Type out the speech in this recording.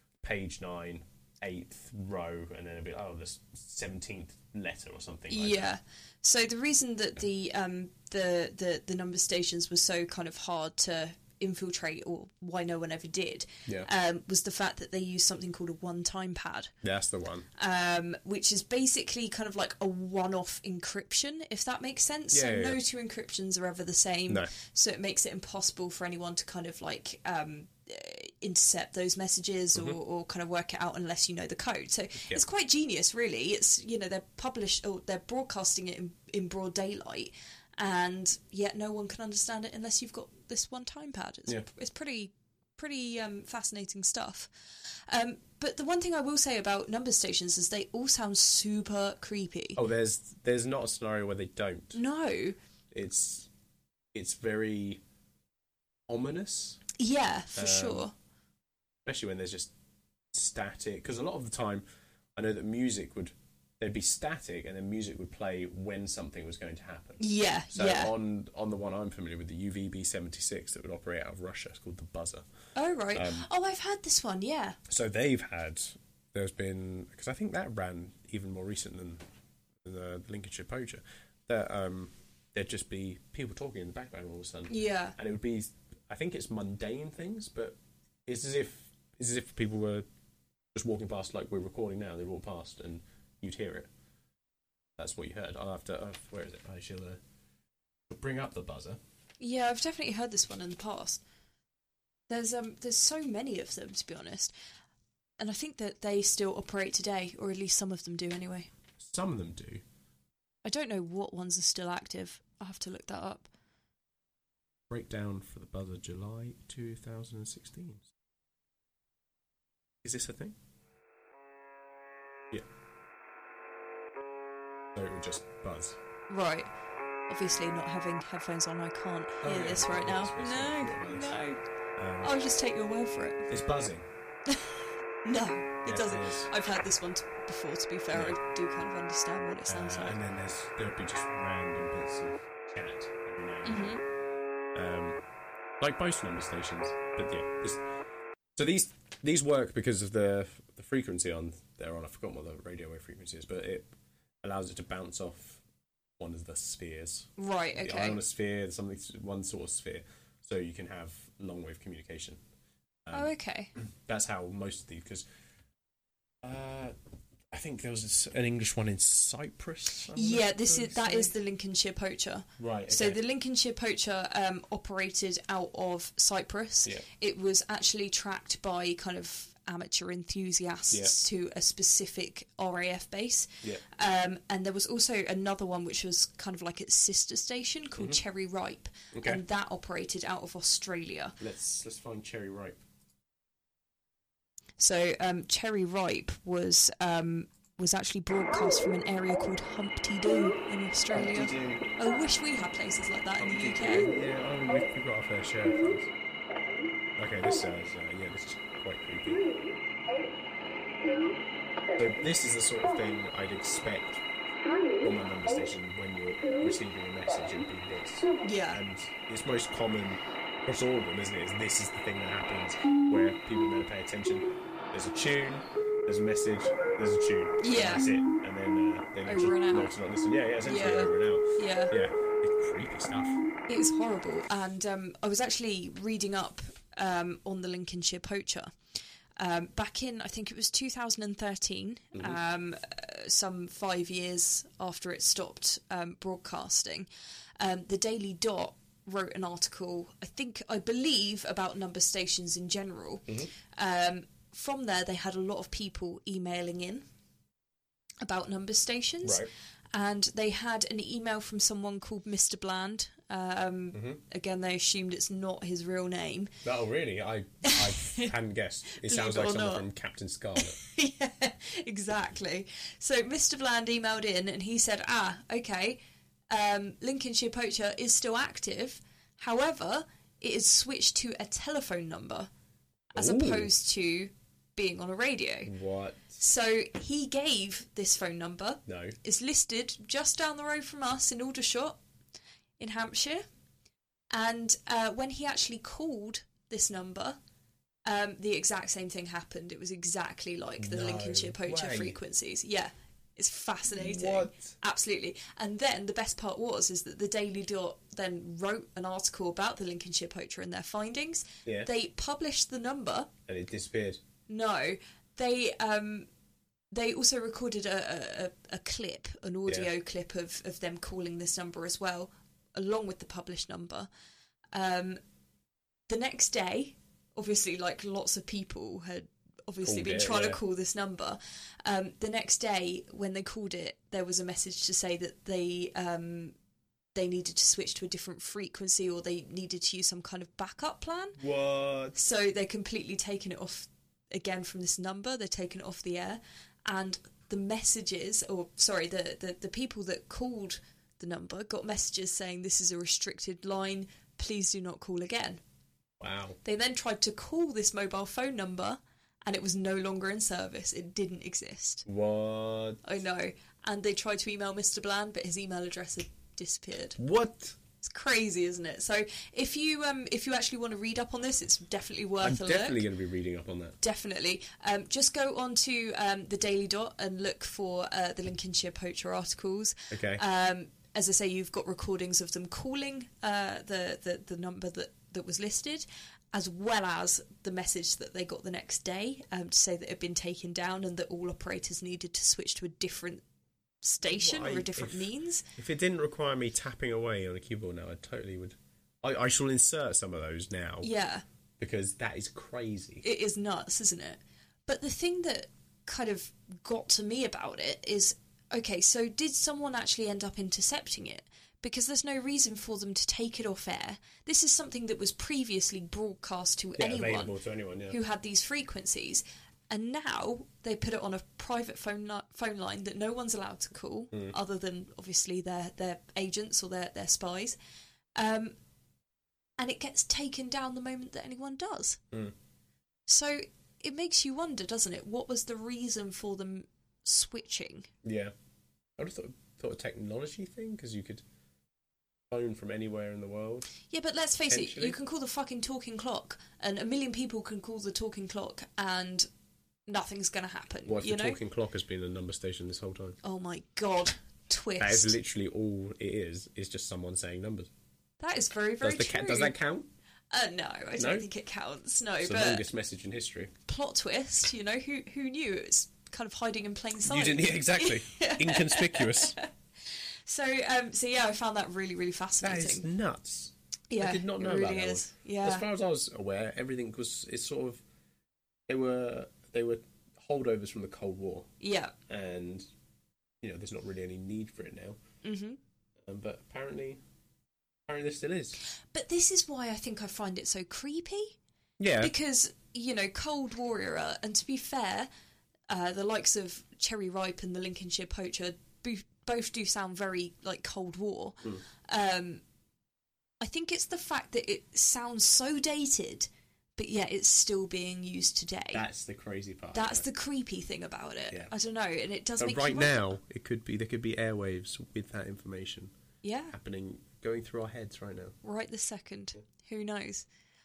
page nine, eighth row, and then it'll be oh, the seventeenth letter or something. Like yeah. So the reason that the um, the the the number stations were so kind of hard to infiltrate, or why no one ever did, Yeah. um, was the fact that they used something called a one-time pad. that's the one. um, which is basically kind of like a one-off encryption, if that makes sense. so Yeah, yeah, no yeah. two encryptions are ever the same. No. So it makes it impossible for anyone to kind of like um, uh, intercept those messages or, Mm-hmm. or kind of work it out unless you know the code. So it's quite genius, really. It's you know they're published or they're broadcasting it in, in broad daylight, and yet no one can understand it unless you've got this one time pad. It's, Yeah. it's pretty pretty um, fascinating stuff. Um, but the one thing I will say about number stations is they all sound super creepy. Oh, there's there's not a scenario where they don't. No, It's it's very ominous, yeah, for Um, sure. especially when there's just static. Because a lot of the time, I know that music would there'd be static, and then music would play when something was going to happen. Yeah, So yeah. on on the one I'm familiar with, the UVB seventy six that would operate out of Russia, it's called the buzzer. oh right. um, oh, I've had this one. Yeah. so they've had there's been because I think that ran even more recent than the Lincolnshire Poacher that um there'd just be people talking in the background all of a sudden Yeah. and it would be I think it's mundane things but it's as if it's as if people were just walking past like we're recording now they'd walk past and you'd hear it that's what you heard I'll have to uh, where is it I shall uh, bring up the buzzer Yeah, I've definitely heard this one in the past. There's um there's so many of them to be honest. And I think that they still operate today, or at least some of them do anyway. some of them do I don't know what ones are still active. I have to look that up. Breakdown for the buzzer, July 2016. Is this a thing? Yeah. So it will just buzz. Right. Obviously, not having headphones on, I can't Oh, hear yeah, this right yeah, now. it's- it's- No, it's- no. Um, I'll just take your word for it. It's buzzing. No, it it doesn't. is. I've heard this one t- before, to be fair. Yeah. I do kind of understand what it sounds Uh, like. And then there's there'll be just random bits of chat every now and then. Mm-hmm. Um, like most number stations, but yeah. This, so these these work because of the the frequency on they're on. I forgot what the radio wave frequency is, but it allows it to bounce off one of the spheres, Right, the okay. ionosphere, something one sort of sphere. So you can have long wave communication. oh, okay. that's how most of these because uh, I think there was this- an English one in Cyprus. I Yeah, wanna this is that is say. the Lincolnshire poacher. right. So okay. the Lincolnshire poacher um, operated out of Cyprus. Yeah. It was actually tracked by kind of amateur enthusiasts to a specific RAF base. yeah. Um, and there was also another one which was kind of like its sister station called Cherry Ripe, Mm-hmm. Okay. and that operated out of Australia. Let's let's find cherry ripe. So um, Cherry Ripe was um, was actually broadcast from an area called Humpty Doo in Australia. I wish we had places like that in the UK. Yeah, oh, we've, we've got our fair share of those. Okay, this sounds uh, yeah, this is quite creepy. So this is the sort of thing I'd expect from a number station when you're receiving a message and being this. Yeah, and it's most common across all of them, isn't it? Is this is the thing that happens where people never pay attention. There's a tune, there's a message, there's a tune. and Yeah. that's it. And then uh, they Over and out. learn to not listen. Yeah, yeah, essentially Yeah. over and out. yeah. Yeah, it's creepy stuff. It was horrible. And um, I was actually reading up um, on the Lincolnshire poacher. Um, back in, I think it was 2013, um, uh, some five years after it stopped um, broadcasting, um, the Daily Dot wrote an article, I think, I believe, about number stations in general. Um, from there, they had a lot of people emailing in about number stations Right. and they had an email from someone called Mr. Bland. Um, Again, they assumed it's not his real name. Oh, really? I I hadn't guessed. It sounds like Believe it or someone not. from Captain Scarlet. yeah, exactly. So Mr. Bland emailed in and he said, Ah, okay, um, Lincolnshire Poacher is still active. However, it is switched to a telephone number as Ooh. opposed to being on a radio. what? So he gave this phone number. No. It's listed just down the road from us in Aldershot in Hampshire. And uh, when he actually called this number, um, the exact same thing happened. It was exactly like the No Lincolnshire poacher way. frequencies. Yeah. It's fascinating. What? Absolutely. And then the best part was is that the Daily Dot then wrote an article about the Lincolnshire poacher and their findings. Yeah. They published the number And it disappeared. no, they um, they also recorded a, a, a- a clip, an audio Yeah. clip of of them calling this number as well, along with the published number. Um, the next day, obviously, like lots of people had obviously Called been it, trying yeah. to call this number. Um, the next day, when they called it, there was a message to say that they um, they needed to switch to a different frequency or they needed to use some kind of backup plan. What? So they're completely taking it off again from this number. They're taking it off the air, and the messages, or sorry, the the, the people that called the number got messages saying this is a restricted line. Please do not call again. Wow. They then tried to call this mobile phone number, and it was no longer in service. It didn't exist. What? I know. And they tried to email Mr. Bland, but his email address had disappeared. What? It's crazy, isn't it? So if you um if you actually want to read up on this, it's definitely I'm worth a look. definitely going to be reading up on that. Definitely. Um, just go on to um, the Daily Dot and look for uh, the Lincolnshire Poacher articles. Okay. Um, as I say, you've got recordings of them calling uh, the, the the number that that was listed, as well as the message that they got the next day um, to say that it had been taken down and that all operators needed to switch to a different station or Why, a different if- means. If it didn't require me tapping away on a keyboard now, I totally would. I, I shall insert some of those now Yeah. because that is crazy. it is nuts, isn't it? But the thing that kind of got to me about it is okay, so did someone actually end up intercepting it? Because there's no reason for them to take it off air. This is something that was previously broadcast to Yeah, anyone available to anyone. Yeah. who had these frequencies, and now they put it on a private phone li- phone line that no one's allowed to call, Mm. other than obviously their their agents or their their spies, um, and it gets taken down the moment that anyone does. Mm. So it makes you wonder, doesn't it? What was the reason for them switching? Yeah, I would have thought, thought a technology thing because you could phone from anywhere in the world. Yeah, but let's face it, Potentially. you can call the fucking talking clock, and a million people can call the talking clock, and nothing's going to happen. What if you the know? talking clock has been a number station this whole time? Oh my god, twist. That is literally all it is. It's just someone saying numbers. That is very, very does the true. ca- does that count? Uh, no, I don't No? think it counts. No, It's the but longest message in history. plot twist. You know who who knew it's kind of hiding in plain sight. You didn't yeah, exactly inconspicuous. So um, so yeah, I found that really really That is fascinating. nuts. yeah, I did not it know really about that one. is. Yeah, As far as I was aware, everything was it's sort of they were they were holdovers from the Cold War, yeah. and you know there's not really any need for it now. hmm Um, but apparently, apparently there still is. But this is why I think I find it so creepy. Yeah, because you know cold war era and to be fair uh, the likes of cherry ripe and the lincolnshire poacher bo- both do sound very like cold war Hmm. um, i think it's the fact that it sounds so dated but yet it's still being used today that's the crazy part. that's the creepy thing about it Yeah. i don't know and it does But make right you wonder- now, it could be there could be airwaves with that information yeah happening going through our heads right now. right this second who knows